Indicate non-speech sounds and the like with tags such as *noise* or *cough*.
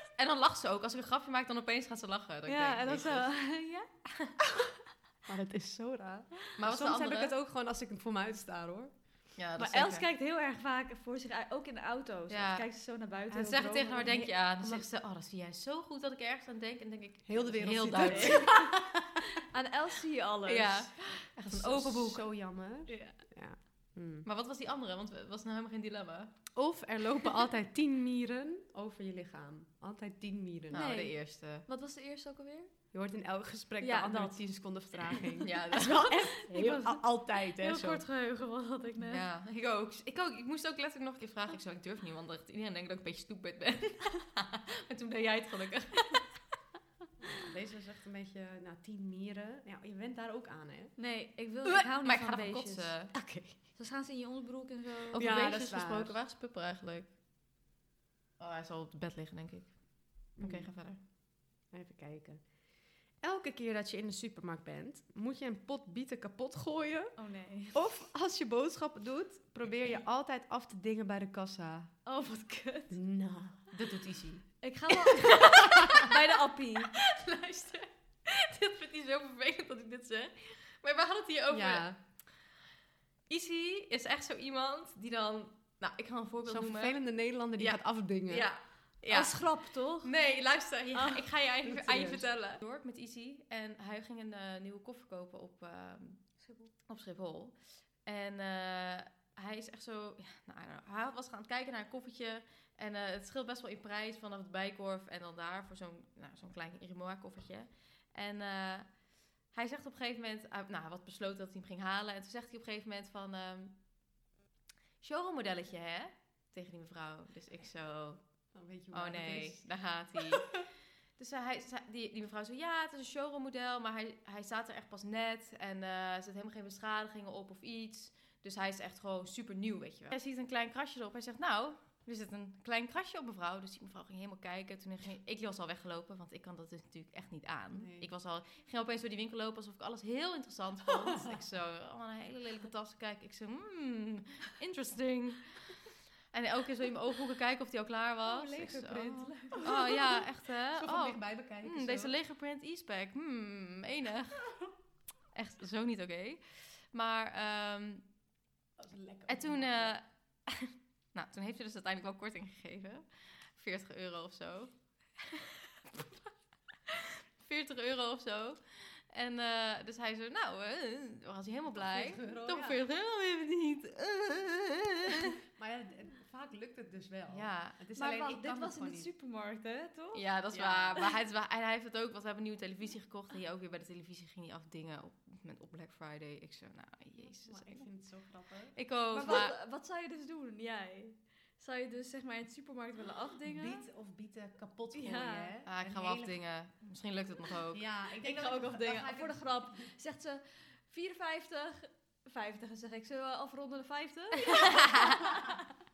en dan lacht ze ook. Als ik een grapje maak, dan opeens gaat ze lachen. Dan denk Ja, ik, en dan zo. jezus. *laughs* ja? Maar dat is zo raar. Maar wat is de Soms heb andere? ik het ook gewoon als ik voor me uitsta, hoor. Ja, dat Maar zeker. Els kijkt heel erg vaak voor zich uit, ook in de auto's. Ja. Dan kijkt ze zo naar En buiten. dan op zeg ik de tegen haar, road. waar denk je aan? Dan zegt ze, oh, dat zie jij zo goed dat ik ergens aan denk. En dan denk ik, Heel de dat is wereld heel ziet duidelijk. *laughs* het. Aan Els zie je alles. Ja, echt een Zo- open boek. Zo jammer. Ja. Hmm. Maar wat was die andere? Want het was nou helemaal geen dilemma. Of er lopen altijd 10 mieren over je lichaam. Altijd 10 mieren. Nou, Nee. de eerste. Wat was de eerste ook alweer? Je hoort in elk gesprek Ja, de ander dat. met 10 seconden *laughs* vertraging. *laughs* Ja, dat Heel- was- al- altijd, hè? zo. geheugen wat had ik Ja, ik ook. ik ook. Ik moest ook letterlijk nog een keer vragen. Ik zou ik durf niet, want dat- iedereen denkt dat ik een beetje stupid ben. *laughs* maar toen deed jij het gelukkig. Deze is echt een beetje, nou, 10 mieren. Ja, je went daar ook aan, hè? Nee, ik wil ik hou niet Uh, maar ik van ga ervan beestjes. kotsen. Oké. Dus gaan ze in je onderbroek en zo. Over Ja, dat beestjes is waar. gesproken, waar is Pupper eigenlijk? Oh, hij zal op het bed liggen, denk ik. Oké, ga verder. *laughs* Even kijken. Elke keer dat je in de supermarkt bent, moet je een pot bieten kapot gooien. Oh nee. Of als je boodschappen doet, probeer je altijd af te dingen bij de kassa. Oh, wat kut. Nou. Dat doet Izzy. Ik ga wel bij de appie. Luister, *laughs* dit vindt hij zo vervelend dat ik dit zeg. Maar we hadden het hier over. Ja, Izzy is echt zo iemand die dan... Nou, ik ga een voorbeeld zo'n noemen. vervelende Nederlander die Ja. gaat afdingen. Ja. ja. Als grap, toch? Nee, luister. ja, Ah, ik ga je eigenlijk aan je serieus. vertellen. Dorp met Izzy. En hij ging een eh, nieuwe koffer kopen op, ehm, op Schiphol. En eh, hij is echt zo... Ja, nou, I don't know. hij was gaan kijken naar een koffertje. En eh, het scheelt best wel in prijs vanaf de Bijkorf. En dan daar voor zo'n nou, zo'n klein Irimoa koffertje. En eh, hij zegt op een gegeven moment... hij- nou, hij had besloten dat hij hem ging halen. En toen zegt hij op een gegeven moment van... ehm showroom modelletje, hè? Tegen die mevrouw. Dus ik zo... Dan weet je hoe Oh laat het nee, is. daar gaat hij. *laughs* dus eh, hij, ze- die, die mevrouw zei, ja, het is een showroom model, maar hij, hij staat er echt pas net en eh, er zit helemaal geen beschadigingen op of iets. Dus hij is echt gewoon super nieuw, weet je wel. Hij ziet een klein krasje erop. Hij zegt, nou, er zit een klein krasje op mevrouw. Dus die mevrouw ging helemaal kijken. Toen ging, ik was al weggelopen, want ik kan dat dus natuurlijk echt niet aan. Nee. Ik was al, ging opeens door die winkel lopen alsof ik alles heel interessant vond. *laughs* ik zo, oh, een hele lelijke tas. Kijk, ik zo, hmm, interesting. En elke keer zo in mijn ooghoeken kijken of die al klaar was. Oh, Ik zo, legerprint. Oh ja, echt hè? Zo van Oh, dichtbij dus bekijken. hmm, zo. deze legerprint e-spec. Hmm, enig. Echt zo niet oké. Maar, ehm, Dat is lekker. en toen, eh, *laughs* nou, toen heeft hij dus uiteindelijk wel korting gegeven. 40 euro of zo. *laughs* 40 euro of zo. En eh, dus hij zo, nou, eh, was hij helemaal blij. 40 euro, Toch ja. 40 euro even niet. *laughs* Maar ja, d- vaak lukt het dus wel. Ja. Het is Maar alleen, wacht, ik kan dit het was in gewoon de niet. supermarkt, hè, toch? Ja, dat is Oh. Ja. waar. Maar hij, is wa- en hij heeft het ook, want we hebben een nieuwe televisie gekocht. En hij ook weer bij de televisie ging hij afdingen op, met, op Black Friday. Ik zo, nou, jezus. Maar ik vind het zo grappig. Ik ook, Maar maar... wat, wat zou je dus doen, jij? Zou je dus zeg maar in de supermarkt willen afdingen? Biet of bieten kapot gooien, Ja. hè? Ah, ik Een ga wel hele- afdingen. Misschien lukt het nog ook. Ja, ik denk ik dat ga ook dan afdingen. ga ik voor de het- grap zegt ze 54, 50. En zeg ik, zullen we afronden de 50? *laughs* *laughs*